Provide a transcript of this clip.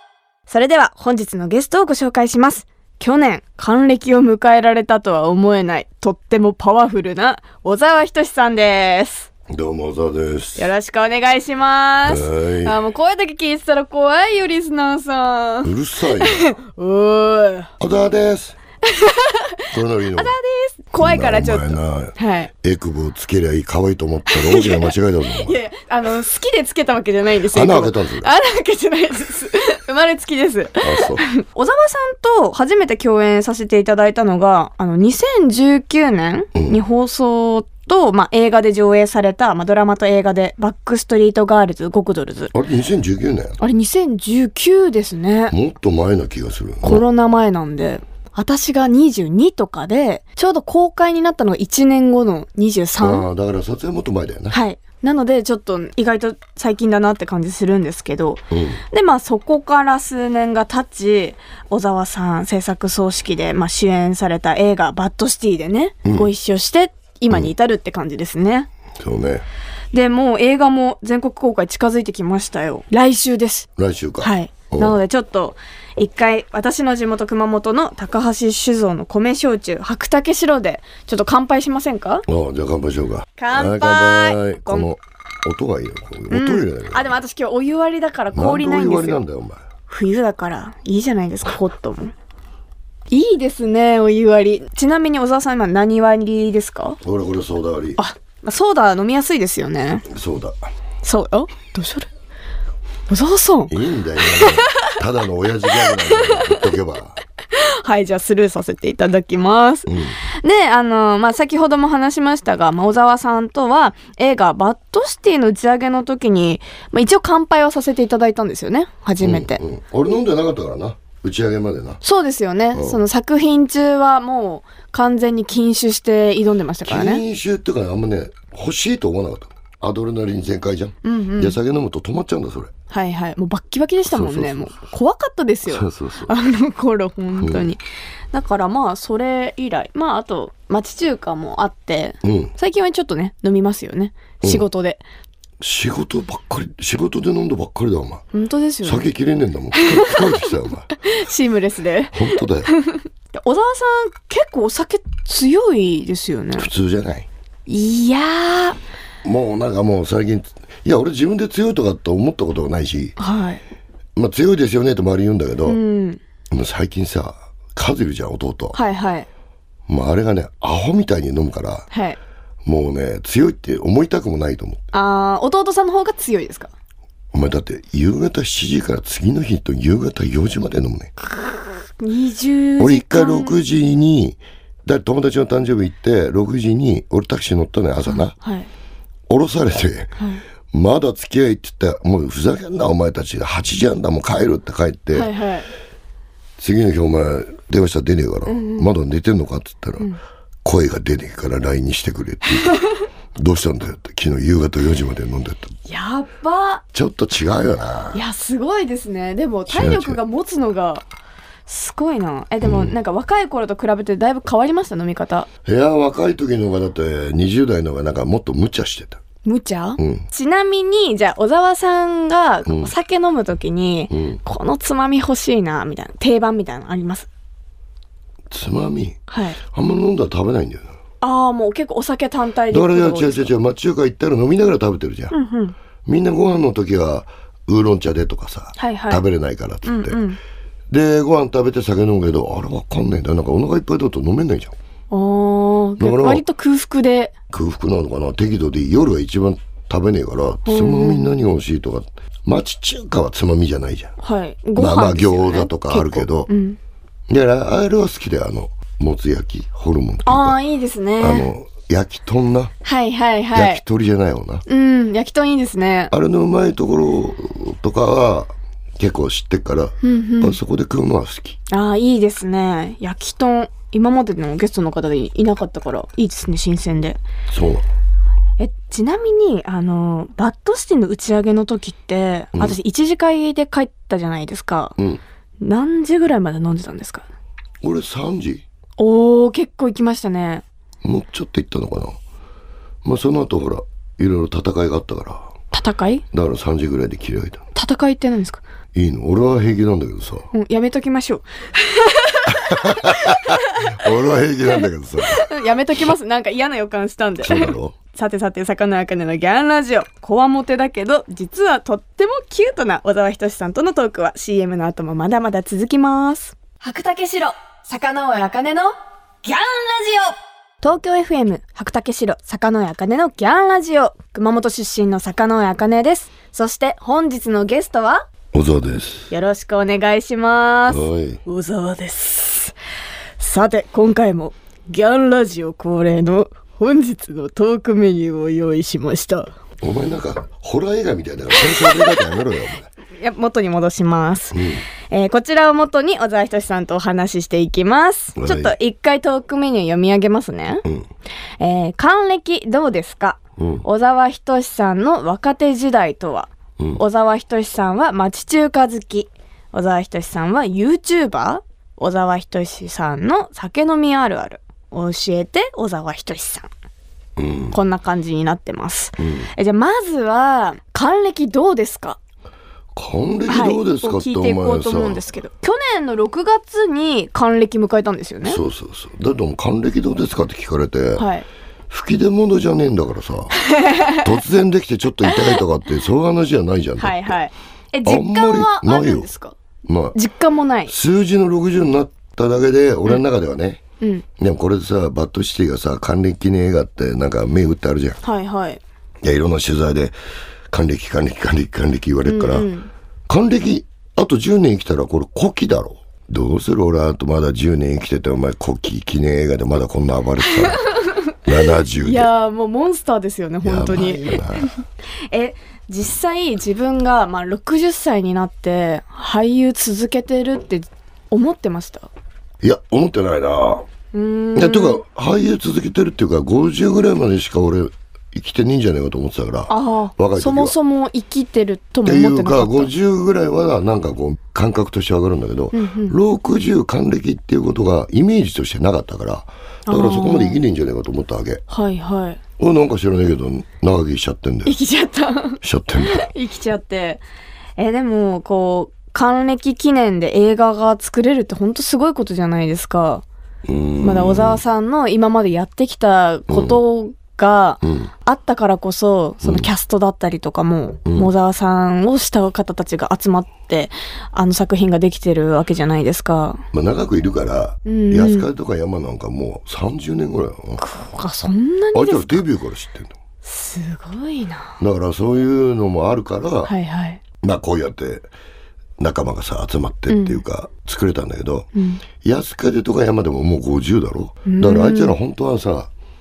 オそれでは本日のゲストをご紹介します。去年、還暦を迎えられたとは思えない、とってもパワフルな小沢仁志さんです。どうも小沢です。よろしくお願いします。はいあーもう声だけ聞いてたら怖いよ、リスナーさん。うるさいな。 おーい。小沢です。これならいいの。怖いからちょっお前と。なはい。エクボをつけりゃいい可愛いと思ったら大きな間違いだぞ。お い前やいやあの、好きでつけたわけじゃないんですよ。穴開けたんですよ穴開けじゃないです。 生まれつきです。あそう。小沢さんと初めて共演させていただいたのが、あの、2019年に放送と、まあ、映画で上映された、まあ、ドラマと映画で、バックストリートガールズ、ゴクドルズ。あれ2019年。あれ、2019ですね。もっと前な気がする。コロナ前なんで、私が22とかで、ちょうど公開になったのが1年後の23。ああだから撮影もっと前だよな。はい。なので、ちょっと意外と最近だなって感じするんですけど、うん。でまあそこから数年が経ち小沢さん制作葬式で、まあ、主演された映画「バッドシティ」でね、うんご一緒して今に至るって感じですね、そうね。でもう映画も全国公開近づいてきましたよ来週です来週か。。はいいうんなのでちょっと一回私の地元熊本の高橋酒造の米焼酎白竹白でちょっと乾杯しませんかああじゃあ乾杯しようか。乾杯はい乾杯ここんの音がいいよ。この音入れないよ。あでも私今日お湯割りだから氷ないんですなよんでお湯割りなんだよ冬だからいいじゃないですかホットもいいですねお湯割りちなみに小沢さん今何割りですかお前。俺これソーダ割あまあソーダ飲みやすいですよねり。ソーダ。そうあどうしょる小沢さんいいんだよ。 ただの親父ギャグなんだよ。言っとけば。はいじゃあスルーさせていただきます、うん。であの、まあ、先ほども話しましたが、まあ、小沢さんとは映画「バッドシティ」の打ち上げの時に、まあ、一応乾杯をさせていただいたんですよね初めて、うんうん、俺飲んでなかったからな打ち上げまでなそうですよね、うんその作品中はもう完全に禁酒して挑んでましたからね禁酒っていうかねあんまね欲しいと思わなかったアドレナリン全開じゃん、うんうんで酒飲むと止まっちゃうんだそれはいはい。もうバッキバキでしたもんね。そうそうそうもう怖かったですそよう。そうそうあの頃、本当に。だからまあ、それ以来。まあ、あと、町中華もあって、うん最近はちょっとね、飲みますよね。うん仕事で。仕事ばっかり仕事で飲んだばっかりだお前本当ですよね。酒切れねえんだもん疲れてきたよお前シームレスで。本当だよ で小沢さん、結構お酒強いですよね。普通じゃないいやもうなんかもう最近いや俺自分で強いとかって思ったことがないしー。はい。まあ強いですよねって周りに言うんだけど、うん。もう最近さカズいるじゃん弟、はいはい。もうあれがねアホみたいに飲むからはい。もうね強いって思いたくもないと思うあー、弟さんの方が強いですかお前だって夕方7時から次の日と夕方4時まで飲むね。 ?20 俺一回6時に、だって友達の誕生日行って6時に俺タクシー乗ったのよ朝な。はい。降ろされて、まだ付き合いって言って、もうふざけんなお前たち。8時あんだもう帰るって帰って、はいはい。次の日お前電話したら出ねえから、まだ寝てんのかって言ったら、声が出ねえから LINE にしてくれって言ってどうしたんだよって昨日夕方4時まで飲んでってやっばちょっと違うよないやすごいですねでも体力が持つのがすごいなえでもなんか若い頃と比べてだいぶ変わりました飲み方いや若い時の方がだって20代の方がなんかもっと無茶してたむちゃ、うんちなみにじゃあ小沢さんがうんお酒飲むときに、うんこのつまみ欲しいなみたいな定番みたいなのありますつまみはいあんま飲んだら食べないんだよなああもう結構お酒単体でだからいや行くこと違がう違う多い違う町中華行ったら飲みながら食べてるじゃん、うんうんみんなご飯の時はウーロン茶でとかさ、はいはい食べれないからっつって、うんでご飯食べて酒飲むけどあれわかんないんだよなんかお腹いっぱいだと飲めないじゃんおだからー割と空腹で空腹なのかな適度でいい夜が一番食べねえからつまみ何が欲しいとか町中華はつまみじゃないじゃんはいごまあま飯あですよ、ね餃子とかあるけど、結構うんだからあれは好きであのもつ焼きホルモンっていうあかああいいですねの焼き豚な、はいはいは焼いき鳥じゃないよなうん焼き豚いいですねあれのうまいところとかは結構知ってっから、やっぱそこで食うのは好きああいいですね焼き豚今までのゲストの方でいなかったからいいですね新鮮でそうなのえちなみにあのバッドシティの打ち上げの時って、うん私一次会で帰ったじゃないですかうん何時ぐらいまで飲んでたんですか俺3時おー結構行きましたねもうちょっと行ったのかなまあその後ほらいろいろ戦いがあったから戦いだから3時ぐらいで切り上げた戦いって何ですかいいの俺は平気なんだけどさうんやめときましょ俺は平気なんだけど さうやめときますなんか嫌な予感したんでそうだろさてさて魚あかねのギャンラジオこわもてだけど実はとってもキュートな小沢仁志さんとのトークは CM の後もまだまだ続きます白竹城魚あかねのギャンラジオ東京 FM 白竹城魚あかねのギャンラジオ熊本出身の魚あかねですそして本日のゲストは小沢ですよろしくお願いしますはい小沢ですさて今回もギャンラジオ恒例の本日のトークメニューを用意しましたお前なんかホラー映画みたいだから戦争映画やめろよいや元に戻しますお、前、うん、えーこちらを元に小沢仁志さんとお話ししていきます、はいちょっと一回トークメニュー読み上げますね、うんえー還暦どうですか、うん小沢仁志さんの若手時代とは、うん小沢仁志さんは町中華好き小沢仁志さんは YouTuber 小沢仁志さんの酒飲みあるある教えて小沢仁志さんうんこんな感じになってます、うんえじゃあまずは還暦どうですか還暦どうですかはい、っ聞ていていおこ前うと思うんでさすけど去年の6月に還暦迎えたんですよねそうそうそうだってもう還暦どうですかって聞かれて、はい吹き出物じゃねえんだ からさ突然できてちょっと痛いとかってそういう話じゃないじゃんだってはいはいえあ実んまり感はあるんですかまあ実感もない数字の60になっただけで俺の中ではね、うんでもこれでさバッドシティがさ還暦記念映画ってなんか目打ってあるじゃんはいはいいやいろんな取材で還暦還暦還暦還暦言われるから、うんうん還暦あと10年生きたらこれ古希だろどうする俺はあとまだ10年生きててお前古希記念映画でまだこんな暴れてた ら70でいやーもうモンスターですよね本当にやばいよなえ実際自分がまあ60歳になって俳優続けてるって思ってましたいや思ってないなうーんいやていうか俳優続けてるっていうか50ぐらいまでしか俺生きてねえんじゃねえかと思ってたからあ若い時あはそもそも生きてるとっもてい思ってうなかかった50ぐらいはなんかこう感覚として上がるんだけど、うん60還暦っていうことがイメージとしてなかったからだからそこまで生きねえんじゃねえかと思ったわけはいはい俺なんか知らねえけど長生きしちゃってんだよ生きちゃった しちゃってんだよ生きちゃってえでもこう還暦記念で映画が作れるって本当すごいことじゃないですかうーんまだ小沢さんの今までやってきたことがうんあったからこそそのキャストだったりとかも、うん小沢さんを慕う方たちが集まってあの作品ができてるわけじゃないですか。まあ、長くいるから、うん安川とか山なんかもう30年ぐらいだなあそんなあにいでつらすデビューから知ってんのすごいな。だからそういうのもあるから、はいはい。まあこうやって仲間がさ集まってっていうか、作れたんだけど、うん、安風とか山でももう50だろんだからあいつら本当はさ